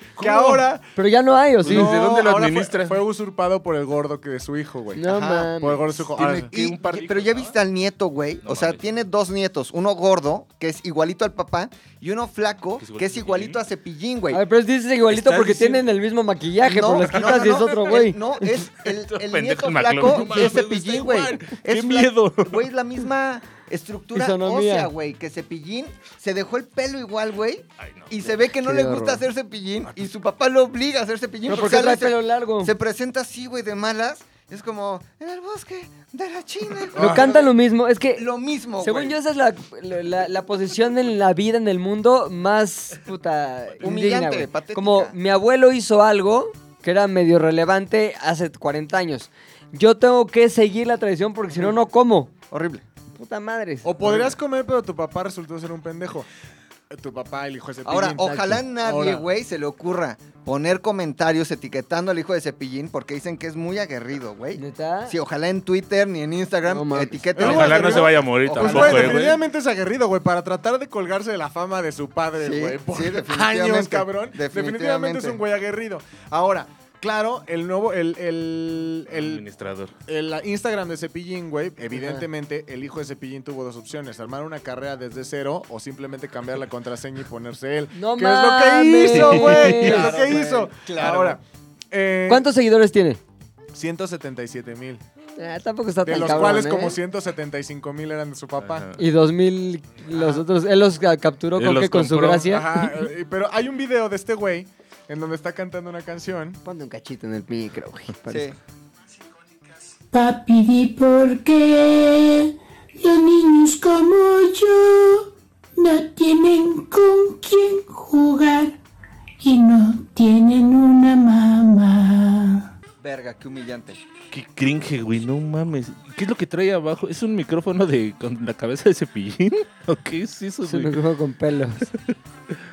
Que ahora. Pero ya no hay, ¿o sí? No. ¿de dónde lo ahora fue- administra? Fue, usurpado por el gordo que de su hijo, güey. No Ajá, mames. Por el gordo de su hijo. Ahora- Tiene- que y- Ah, un par de pero hijos, ya ¿no? viste al nieto, güey. No o sea, mames. tiene dos nietos. Uno gordo, que es igualito al papá, y uno flaco, Que es igualito que es a igualito a Cepillín, güey. A ver, pero dices igualito Estás porque diciendo- tienen el mismo maquillaje, No, pero les no, quitas no, y es no, otro el- güey. no, es el, Estos el pendejos nieto maclones. No flaco mames, es güey, está Cepillín, güey. igual. Es Qué fla- miedo. Güey, es la misma estructura Fisonomía. ósea, güey, que Cepillín se dejó el pelo igual, güey. Ay, no. Y se ve que no Qué le horror. gusta hacer cepillín y su papá lo obliga a hacer cepillín. No, porque porque trae sale y se- pelo largo. Se presenta así, güey, de malas. Es como, en el bosque de la China. Lo cantan lo mismo. Es que, Lo mismo, Oh, güey. según yo, esa es la, la, la posición en la vida, en el mundo, más puta Humillante, indigna, güey. patética. Como mi abuelo hizo algo que era medio relevante hace 40 años. Yo tengo que seguir la tradición porque si no, no como. Horrible. Puta madre. O podrías comer, pero tu papá resultó ser un pendejo. Tu papá, el hijo de Cepillín. Ahora, ojalá Exacto. nadie, Ahora, güey, se le ocurra poner comentarios etiquetando al hijo de Cepillín porque dicen que es muy aguerrido, güey. ¿Neta? Sí, ojalá en Twitter ni en Instagram Ah. No mames. etiqueten. Ojalá no se vaya a morir Ojalá. Pues, tampoco, güey, eh, güey. definitivamente es aguerrido, güey, para tratar de colgarse de la fama de su padre, Sí, güey. por sí, definitivamente. años, cabrón. Definitivamente. Definitivamente. es un güey aguerrido. Ahora, claro, el nuevo, el, el, el, Administrador. el Instagram de Cepillín, güey, evidentemente el hijo de Cepillín tuvo dos opciones, armar una carrera desde cero o simplemente cambiar la contraseña y ponerse él. ¡No que es lo que mames! hizo, güey. que es Claro, lo que güey, hizo. claro. Ahora, eh, ¿Cuántos seguidores tiene? 177 mil, Ah, tampoco está de tan los cabrón, cuales ¿eh? como 175 mil eran de su papá. Ajá. Y 2000, los otros, él los ca- capturó Él con, los que con su compró. gracia. Ajá, eh, pero hay un video de este güey en donde está cantando una canción. Ponte un cachito en el micro, güey. Sí. parece. Papi, di por qué los niños como yo no tienen con quién jugar y no tienen una mamá. Verga, qué humillante. Qué cringe, güey, no mames. ¿Qué es lo que trae abajo? ¿Es un micrófono de con la cabeza de cepillín? ¿O qué es eso, Es un güey? micrófono con pelos.